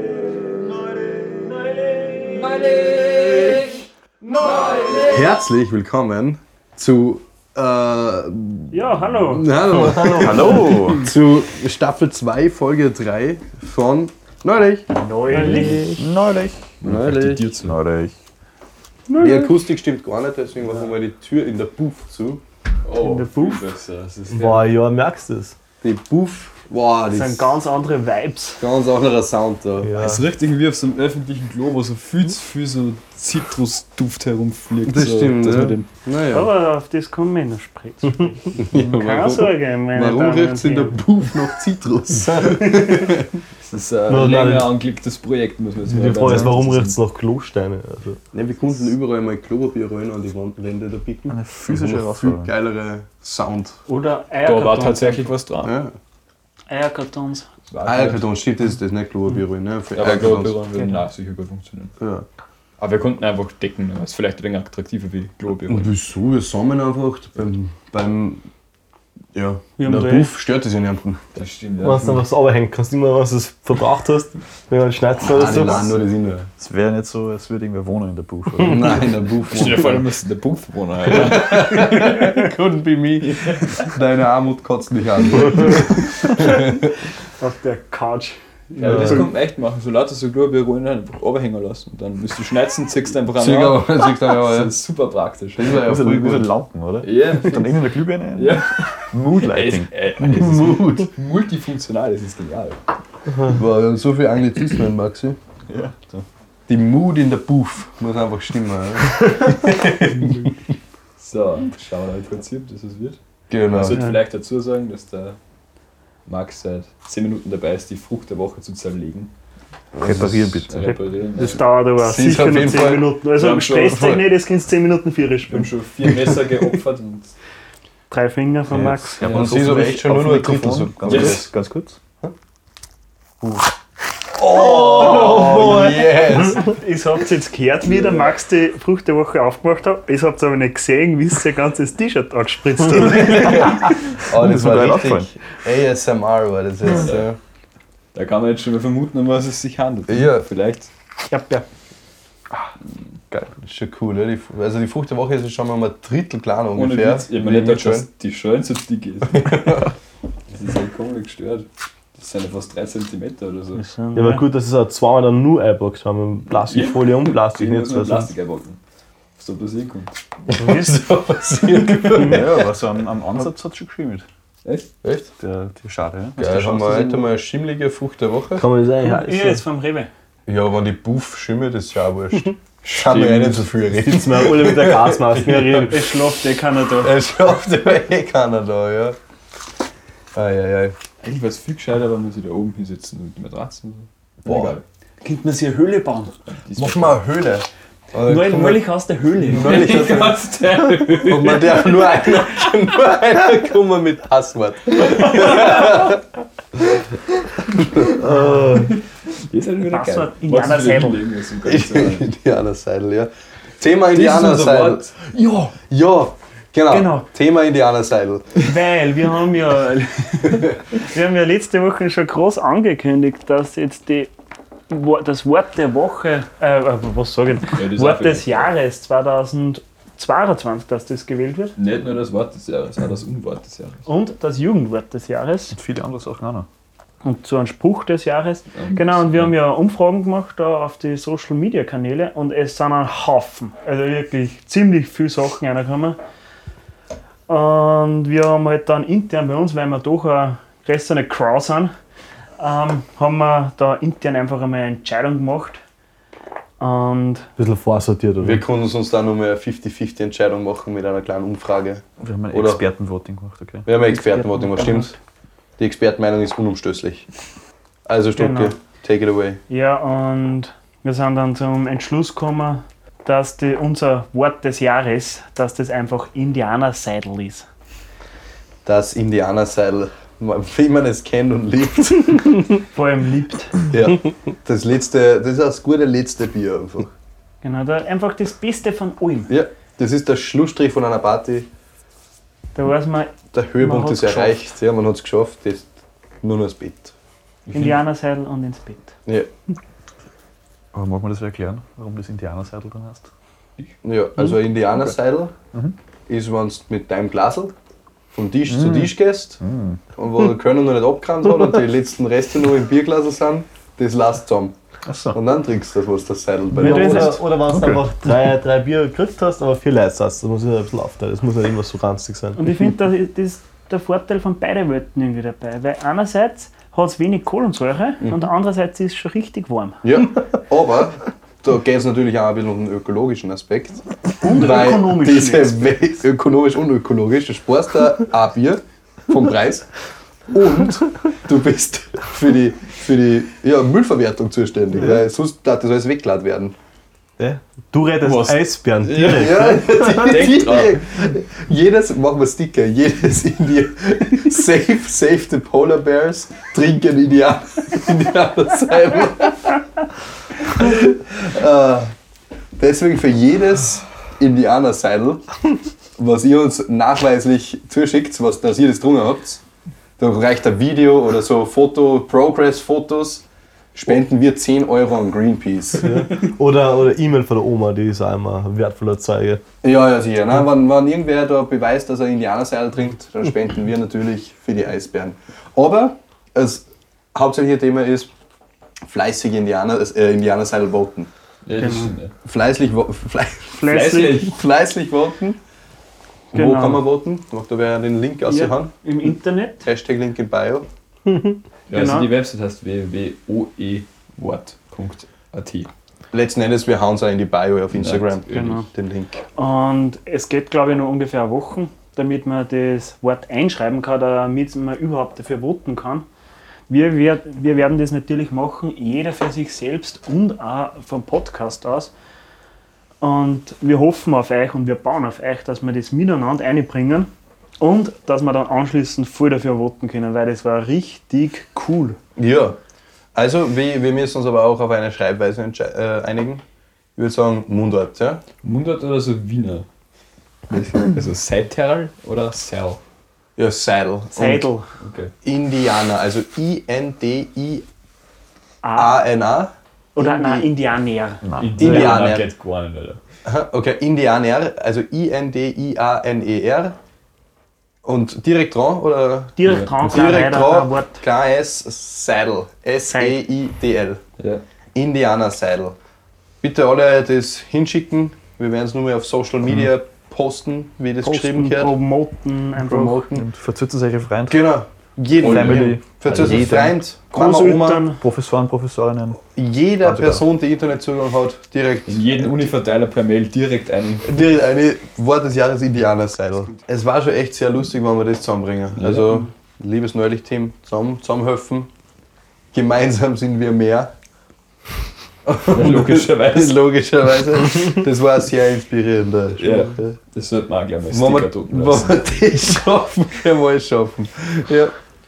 Neulich. Neulich. Neulich. Herzlich willkommen zu. Äh, Ja, hallo. hallo. Hallo! zu Staffel 2, Folge 3 von Neulich. Neulich. Neulich. Neulich. Dir zu. Neulich. Die Akustik stimmt gar nicht, deswegen machen wir die Tür in der Buff zu. In der Buff. Boah, ja, merkst du es? Die Buff. Wow, das Das ist sind ganz andere Vibes. ganz anderer Sound da. Ja. Es riecht irgendwie auf so einem öffentlichen Klo, wo so viel zu viel so Zitrusduft herumfliegt. Das so, stimmt, Dass ja. man den Naja. Aber auf das kommen wir noch sprechen. Keine warum Sorge, meine warum Damen riecht es und in der Herren. Buff nach Zitrus? das ist ein Nur länger dann- angelegtes Projekt, muss man Die Frage ist, warum riecht es nach Klosteine? Also, Ne, wir konnten überall mal Klopapier rein an die Wand- Wände da picken. Eine Das physische ist ein viel Herausforderung. geilere Sound. Oder Da Eierkartons. war tatsächlich was dran. halt Ja. Eierkartons. Eierkarton, stimmt, das ist das nicht Klopapier rein, ne? Für Aber Eierkartons. Globüro würde Genau. nach sicher gut funktionieren. Ja. Aber wir konnten einfach decken, das ist vielleicht ein attraktiver wie Globüro. Und wieso? Wir sammeln einfach beim. beim ja, in Wir haben der drei. Buff stört es ja niemanden. Das stimmt, wenn du dann was runterhängt, kannst du immer, was du es verbraucht hast, wenn man schneidet oder Ah, Nein, so. die laden nur das Innere. Es wäre nicht so, als würde irgendwer wohnen in der Buche. oder? Nein, der Buff. Stell dir vor, du musst in der Booth wohnen, Alter. Couldn't be me. Deine Armut kotzt mich an. Auf der Couch. Ja, aber das kommt man echt machen. So lauter so Globüro einfach runterhängen lassen. Und dann müsst du schneiden, ziehst einfach an. Zigarre, Zigarre, Das ja. ist super praktisch. Das war ja Wie so, voll wie so gut. Lampen, oder? Ja. Dann irgendeine Glühbirne ein? Ja. Es, Moodlighting. äh, es ist multifunktional, das ist genial. Boah, wir haben so viel Anglizismen, Maxi. Ja. So. Die Mood in der Buff muss einfach stimmen. Ja. So, schauen wir mal im Prinzip, dass es wird. Genau. Man sollte Ja. vielleicht dazu sagen, dass der Max seit 10 Minuten dabei ist, die Frucht der Woche zu zerlegen. äh, Reparieren bitte. Zu reparieren. Das Wir dauert aber Das ist sicher auf noch jeden 10 Fall- Minuten. Wir Also haben schon- stresst euch nicht, das kannst 10 Minuten vier haben spielen. schon vier Messer geopfert und Drei Finger von Max. Ja, Ja, man sie ist aber echt schon nur noch ein Drittel so- Ganz, Yes. kurz, ganz kurz. Oh, yes! Ich hab's jetzt gehört, wie der Max die Frucht der Woche aufgemacht hat. Ich hab's aber nicht gesehen, wie es sein ganzes T-Shirt anspritzt hat. Oh, das war richtig ASMR war das jetzt. Ja. da kann man jetzt schon mal vermuten, um was es sich handelt. Ja. Vielleicht. Ja, ja. Geil. Das ist schon cool, oder? Die- Also die Frucht der Woche ist schon mal um ein Drittel kleiner Ohne ungefähr. Witz, ich habe mir Mega nicht gedacht, schön. dass die Schalen so dick ist. das ist ja komplett gestört. Das sind ja fast 3 cm oder so. Ja, aber gut, dass sie es auch zweimal dann nur eingepackt haben. mit Plastikfolie und Ich Plastik. Nicht muss so mit ne? Plastik einpacken. Was da passieren kann. Ja, aber so am, am Ansatz hat schon geschimmelt. Echt? Echt? Der, der Schade, ja. Also Geil, haben wir heute mal eine schimmelige Frucht der Woche. Kann man das eigentlich Ich heißen? jetzt vom Rewe. Ja, wenn die Buff schimmelt, ist ja auch wurscht. Kann man ja nicht so viel reden. Jetzt mal alle mit der Gasmaske reden. Es schlaft eh keiner da. Er schafft aber eh keiner da, ja. Eieiei. Eigentlich wäre es viel gescheiter, wenn wir sie da oben hinsetzen mit Matratzen. und so. Boah. Egal. Könnte man sich eine Höhle bauen. Die ist Mach mal eine Höhle. Oder Neulich, komm, neulich aus der Höhle. neulich hat er- Und man darf nur einer, nur einer kommen mit Passwort. Die ist halt wieder Das geil. war Indianer Wolltest du wieder Seidel. hinlegen, das ist ein ganz anderer. Indianerseidel, ja. Thema Dieses Indianerseidel. Wort. Ja, Ja, genau. Genau. Thema Indianerseidel. weil wir haben ja, wir haben ja letzte Woche schon groß angekündigt, dass jetzt die, Wo- das Wort der Woche, äh, äh, was sage Ja, ich, das Wort auch wieder. des Jahres 2022, dass das gewählt wird Nicht nur das Wort des Jahres, auch das Unwort des Jahres. und das Jugendwort des Jahres Viele andere Sachen auch noch. und so ein Spruch des Jahres. Genau, und wir haben ja Umfragen gemacht da auf die Social Media Kanäle und es sind ein Haufen. Also wirklich ziemlich viele Sachen reingekommen. Und wir haben halt dann intern bei uns, weil wir doch eine größere Crowd sind, ähm, haben wir da intern einfach einmal eine Entscheidung gemacht. Und Ein bisschen vorsortiert, oder? Also Wir konnten uns dann nochmal eine 50-50-Entscheidung machen mit einer kleinen Umfrage. Wir haben ein Oder- Expertenvoting gemacht, okay. Wir haben eine Expertenvoting, was stimmt? Die Expertenmeinung ist unumstößlich. Also Stucke, Genau. take it away. Ja, und wir sind dann zum Entschluss gekommen, dass die, unser Wort des Jahres, dass das einfach Indianerseidel ist. Das Indianerseil, wie man es kennt und liebt. Vor allem liebt. ja. Das letzte, das ist das gute letzte Bier einfach. Genau, da einfach das Beste von allem. Ja, das ist der Schlussstrich von einer Party. Da weiß man, Der Man Höhepunkt hat's ist erreicht. Ja, man hat es geschafft. Das, Nur noch das Bett. Indianerseidel und ins Bett. Ja, Aber mag man das erklären, warum das Indianerseidel dann heißt? ja also ein Indianerseidel Mhm. ist, wenn du mit deinem Glasel vom Tisch zu Tisch gehst und wo der Körner noch nicht abgerannt hat und die letzten Reste nur im Bierglas sind, das lässt zusammen. Achso. Und dann trinkst du, was das Seidel bei Ja, dir das ist- ist. Oder, oder wenn Okay. du einfach drei, drei Bier gekriegt hast, aber vier Leute saß. Das muss ja ein bisschen aufteilen. Das muss nicht immer so ranzig sein. Und ich finde, das ist das ist der Vorteil von beiden Welten irgendwie dabei. Weil einerseits hat es wenig Kohlensäure und andererseits ist es schon richtig warm. Ja, aber da geht es natürlich auch ein bisschen um den ökologischen Aspekt. Und weil ökonomischen diese We- ökonomisch und ökologisch, du sparst da ein Bier vom Preis und du bist für die, für die ja, Müllverwertung zuständig, weil sonst darf das alles weggeladen werden. Äh? Du redest Was? Eisbären. Ja, Denk dran. jedes, machen wir Sticker, jedes India, save, save the Polar Bears, trinken Indianer, Indianersalbe. äh, deswegen für jedes Indianerseidel, was ihr uns nachweislich zuschickt, was dass ihr das drungen habt, da reicht ein Video oder so Foto, Progress-Fotos, spenden wir 10 Euro an Greenpeace. Oder, oder E-Mail von der Oma, die ist auch immer ein wertvoller Zeuge. Ja, ja, sicher. Ne? Wenn, wenn irgendwer da beweist, dass er Indianerseidel trinkt, dann spenden wir natürlich für die Eisbären. Aber das hauptsächliche Thema ist fleißige Indianer, äh, Indianerseidelboten. Ja, Genau. das stimmt. ja. Fleißig, wo- fle Fleißig. fleißig voten. Wo Genau. kann man voten? Macht da wer den Link aus der Ja, Hand? Im Internet. Hashtag Link in Bio. Ja, also Genau. die Website heißt www.oewort.at. Letzten Endes, wir hauen es auch in die Bio auf Instagram. Genau. Den Link. Und es geht, glaube ich, nur ungefähr eine Woche, damit man das Wort einschreiben kann, damit man überhaupt dafür voten kann. Wir, werd, wir werden das natürlich machen, jeder für sich selbst und auch vom Podcast aus. Und wir hoffen auf euch und wir bauen auf euch, dass wir das miteinander einbringen und dass wir dann anschließend voll dafür voten können, weil das war richtig cool. Ja, also wir, wir müssen uns aber auch auf eine Schreibweise entsche- äh, einigen. Ich würde sagen Mundart, ja? Mundart oder so Wiener? Also Seital oder Sal? Ja, Seidel. Und Seidel. Okay. Indianer, also I-N-D-I-A-N-A. Ah, oder Indi- nein, Indianer. Indianer. geht gar nicht, Alter. Aha, Okay, Indianer, also I-N-D-I-A-N-E-R. E Und direkt dran, oder? Direkt dran, klar, Direkt leider, ein dran, Wort. klar S, E Seidel. S-E-I-D-L. Ja. Indianerseidel. Bitte alle das hinschicken. Wir werden es nur mehr auf Social Media posten, wie das geschrieben Posten, gehört. promoten, einfach. Promoten. Und verzützt es euch Freunde, Genau. Jeden. Family. Für also Jeden. Freund, Mama, Oma, Großeltern. Professoren, Professorinnen. jeder Also da. Person, die Internetzugang hat, direkt In jeden Univerteiler per Mail direkt ein. Direkt eine Wort des Jahres Indianerseidel. Es war schon echt sehr lustig, wenn wir das zusammenbringen. Also, liebes Neulich-Team, zusammen, zusammenhelfen. Gemeinsam sind wir mehr. Logischerweise. Logischerweise. Das war ein sehr inspirierender Ja. Spruch. Ja. Das sollte man auch gleich mal Wenn Sticker wir, drucken wenn lassen. wir das schaffen, können wir es schaffen. Ja.